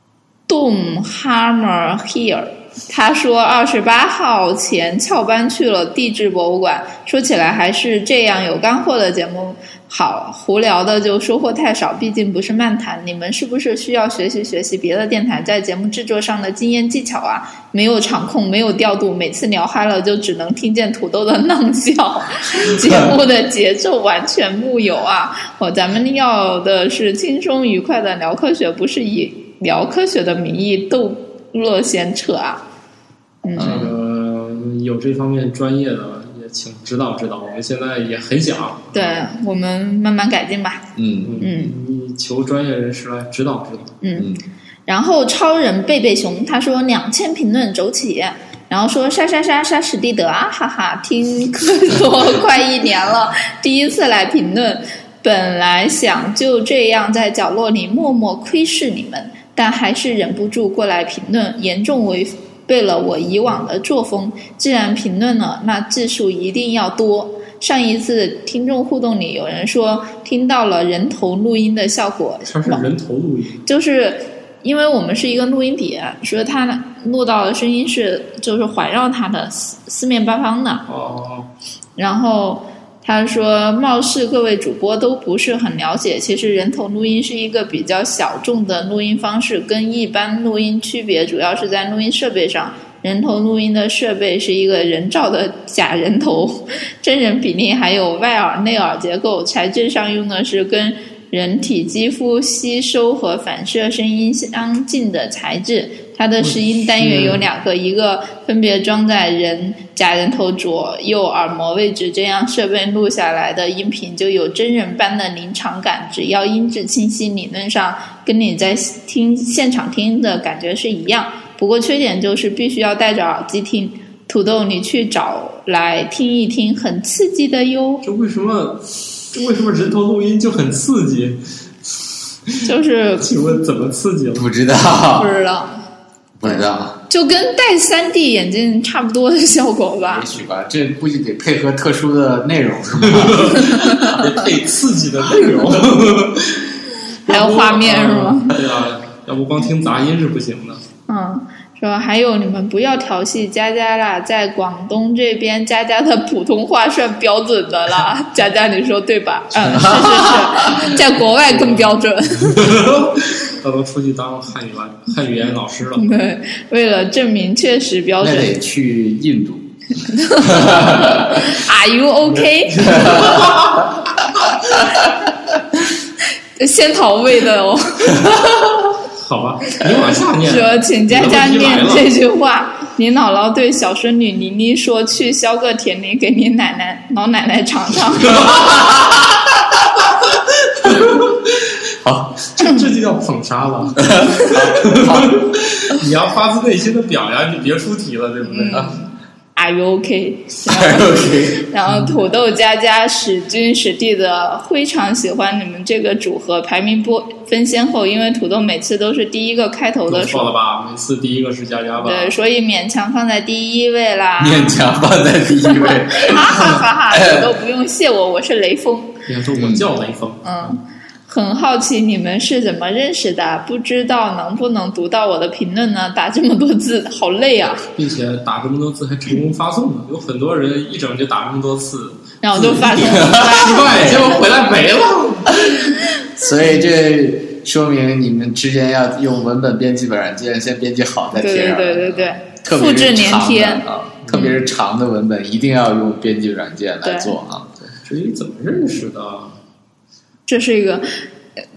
Doom Hammer Here，他说二十八号前翘班去了地质博物馆。说起来还是这样有干货的节目好，胡聊的就收获太少，毕竟不是漫谈。你们是不是需要学习学习别的电台在节目制作上的经验技巧啊？没有场控，没有调度，每次聊嗨了就只能听见土豆的 浪笑，节目的节奏完全木有啊！哦，咱们要的是轻松愉快的聊科学，不是以聊科学的名义逗乐闲扯啊！嗯嗯，这个有这方面专业的也请指导指导，我们现在也很想，对我们慢慢改进吧。嗯嗯，你求专业人士来指导指导。嗯，然后超人贝贝熊他说两千评论走起，然后说杀杀杀杀史蒂德啊，哈哈，听科多快一年了， 第一次来评论，本来想就这样在角落里默默窥视你们，但还是忍不住过来评论，严重违背了我以往的作风。既然评论了，那字数一定要多。上一次听众互动里，有人说听到了人头录音的效果，它是人头录音，就是因为我们是一个录音笔，所以它录到的声音是就是环绕它的四四面八方的。哦，然后他说，貌似各位主播都不是很了解，其实人头录音是一个比较小众的录音方式，跟一般录音区别主要是在录音设备上。人头录音的设备是一个人造的假人头， 真人比例还有外耳内耳结构，材质上用的是跟人体肌肤吸收和反射声音相近的材质。它的拾音单元有两个，一个分别装在人假人头左右耳膜位置，这样设备录下来的音频就有真人般的临场感，只要音质清晰，理论上跟你在听现场听的感觉是一样。不过缺点就是必须要戴着耳机听。土豆，你去找来听一听，很刺激的哟。这为什么？这为什么人头录音就很刺激？就是请问怎么刺激了？不知道不，知道，不知道，就跟戴三 D 眼镜差不多的效果吧也。许吧，这估计得配合特殊的内容 是吧？得配刺激的内容，还有画面是吗？对啊，要不光听杂音是不行 的。嗯，说还有你们不要调戏佳佳啦，在广东这边，佳佳的普通话算标准的啦。 佳佳，你说对吧？嗯，是是是，在国外更标准。到时候出去当汉语来汉语言老师了，对，为了证明确实标那准得去印度， ，Are you OK？仙桃味的哦。好吧？你往下啊念，说，请佳佳念这句话。你姥姥对小孙女妮妮说：“去削个甜梨给你奶奶老奶奶尝尝。好，这这就叫捧 杀了。你要发自内心的表扬，你别出题了，对不嗯啊对？ ”Are you OK？ 还有谁？然后土豆佳佳、史君、史蒂的非常喜欢你们这个组合，排名不分先后，因为土豆每次都是第一个开头弄的错了说，吧？每次第一个是佳佳吧？对，所以勉强放在第一位啦。勉强放在第一位，哈哈哈哈！土豆不用谢我，我是雷锋。 别说我叫雷锋，嗯，很好奇你们是怎么认识的，不知道能不能读到我的评论呢？打这么多字，好累啊！并且打这么多次还成功发送了，有很多人一整就打这么多次，然后我就发 现， 啊奇怪，结果回来没了。所以这说明你们之间要用文本编辑软件先编辑好再对贴对上，对对对，特别复是制粘长的贴，啊，特别是长的文本一定要用编辑软件来对做啊。至于怎么认识的，这是一个呃